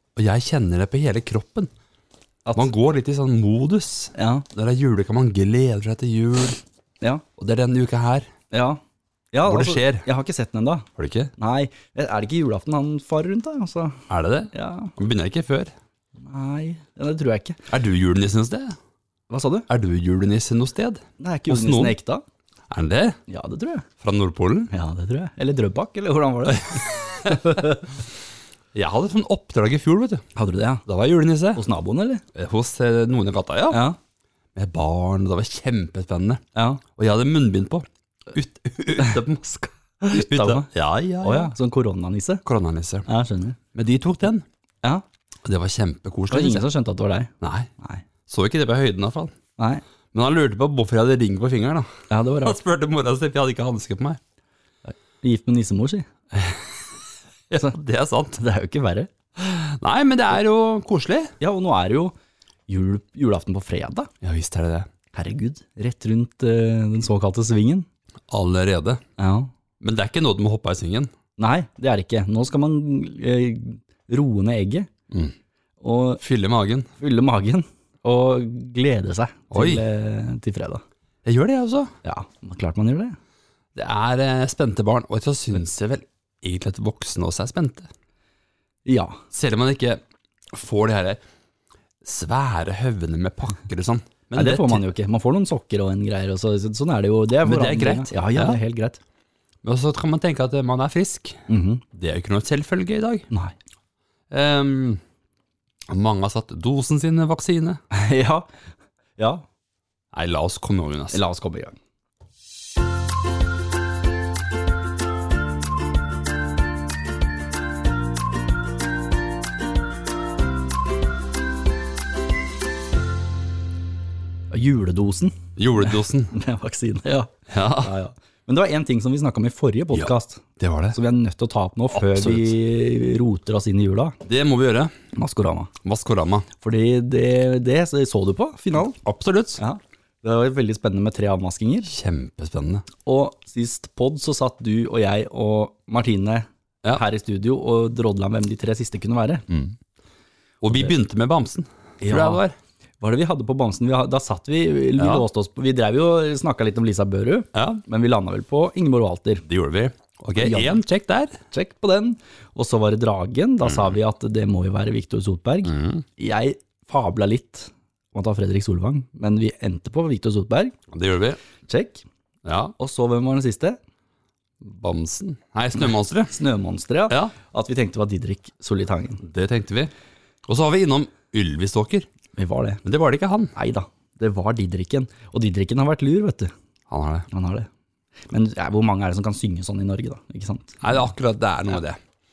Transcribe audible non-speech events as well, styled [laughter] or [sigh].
og jeg kjenner det på hele kroppen. Man går litt i sånn modus. Ja. Når det er juleuka, man gleder seg til jul. Ja. Og det er denne uka her. ja. ja altså, Hvor det skjer. Jeg har ikke sett den ennå. Har du ikke? Nei, er det ikke julaften han farer rundt, da? Altså, Er det det? ja. Man begynner ikke før. Nei, ja, det tror jeg ikke. Er du julenissen noe sted? Hva sa du? Er du julenisse noe sted? Det er ikke Hos julenissen noen? ekte? Er han det? Ja, det tror jeg. Fra Nordpolen? Ja, det tror jeg. Eller Drøbak, eller hvordan var det? Jeg hadde sånn oppdrag i fjor, vet du. Hadde du det, ja? Da var jeg julenisse. Hos naboen, eller? Eh, Hos eh, noen i gata, ja. Ja. Med barn, og det var kjempespennende. ja. Og jeg hadde munnbind på. Ut, ute på maska. Ute. Utapå? Ja, ja, Å ja. ja, sånn koronanisse? Koronanisse. Ja, skjønner. Men de tok den. Ja. Og det var Det var kjempekoselig. ingen som skjønte at det var deg? Nei, Nei. så ikke det på høyden i hvert fall. Nei. Men han lurte på hvorfor jeg hadde ring på fingeren. da. [laughs] Ja, det var Han rart. spurte mora si, for jeg hadde ikke hanske på meg. [laughs] Gift med nissemor, si. Ja, det er sant. Det er jo ikke verre. Nei, men det er jo koselig. Ja, og nå er det jo jul, julaften på fredag. Ja visst er det det. Herregud. Rett rundt eh, den såkalte svingen. Allerede. Ja. Men det er ikke nå du må hoppe av svingen. Nei, det er det ikke. Nå skal man eh, roe ned egget. Mm. Og Fylle magen. fylle magen. Og glede seg Oi. til, eh, til fredag. Jeg gjør det, jeg også. Ja, klart man gjør det. Det er eh, spente barn, og så syns jeg vel egentlig at voksne også er spente. Ja. Selv om man ikke får de her svære høvene med pakker og sånn. Men Nei, det får man jo ikke. Man får noen sokker og en greier. Og så, så- sånn er det jo. Det er Men det er forandringen. greit. Ja, ja, Ja. det er helt greit. Og så kan man tenke at eh, man er frisk. Mhm. Det er jo ikke noe selvfølge i dag. Nei. [laughs] Ehm, mange har satt dosen sin vaksine. ja. ja. Nei, la oss komme over, Jonas. La oss komme i gang. Juledosen Juledosen. [laughs] med vaksine, ja. Ja, ja, ja. Men det var én ting som vi snakka om i forrige podkast, det var det. som vi er nødt til å ta opp nå før vi roter oss inn i jula. Det må vi gjøre. Maskorama. Maskorama. Fordi det, det så du på finalen. Absolutt. Ja. Det var veldig spennende med tre avmaskinger. Kjempespennende. Og sist pod så satt du og jeg og Martine Ja. Mm. her i studio og drodla om hvem de tre siste kunne være. Og vi begynte med bamsen. Tror Ja. jeg det var. Hva er det vi hadde på Bamsen? Vi, ha- da satt vi, vi Ja. låste oss på, vi drev jo og snakka litt om Lisa Børu, Ja, men vi landa vel på Ingeborg Walter. det gjorde vi. Ok, Ja. én sjekk der. Sjekk på den. Og så var det Dragen. Da Mm. sa vi at det må jo være Viktor Sotberg. Jeg fabla litt om at det var Fredrik Solvang, men vi endte på Viktor Sotberg. Det gjorde vi. Sjekk. Ja. Og så hvem var den siste? Bamsen. Nei, snømonsteret. Snømonsteret. Ja, At vi tenkte var Didrik Solitangen. det tenkte vi. Og så var vi innom Ylvisåker. Vi var det. Men det var det ikke han. Nei da, det var Didriken. Og Didriken har vært lur, vet du. Han har det. Han har det. Men ja, hvor mange er det som kan synge sånn i Norge, da? Ikke sant? Nei, det er akkurat det er noe med det.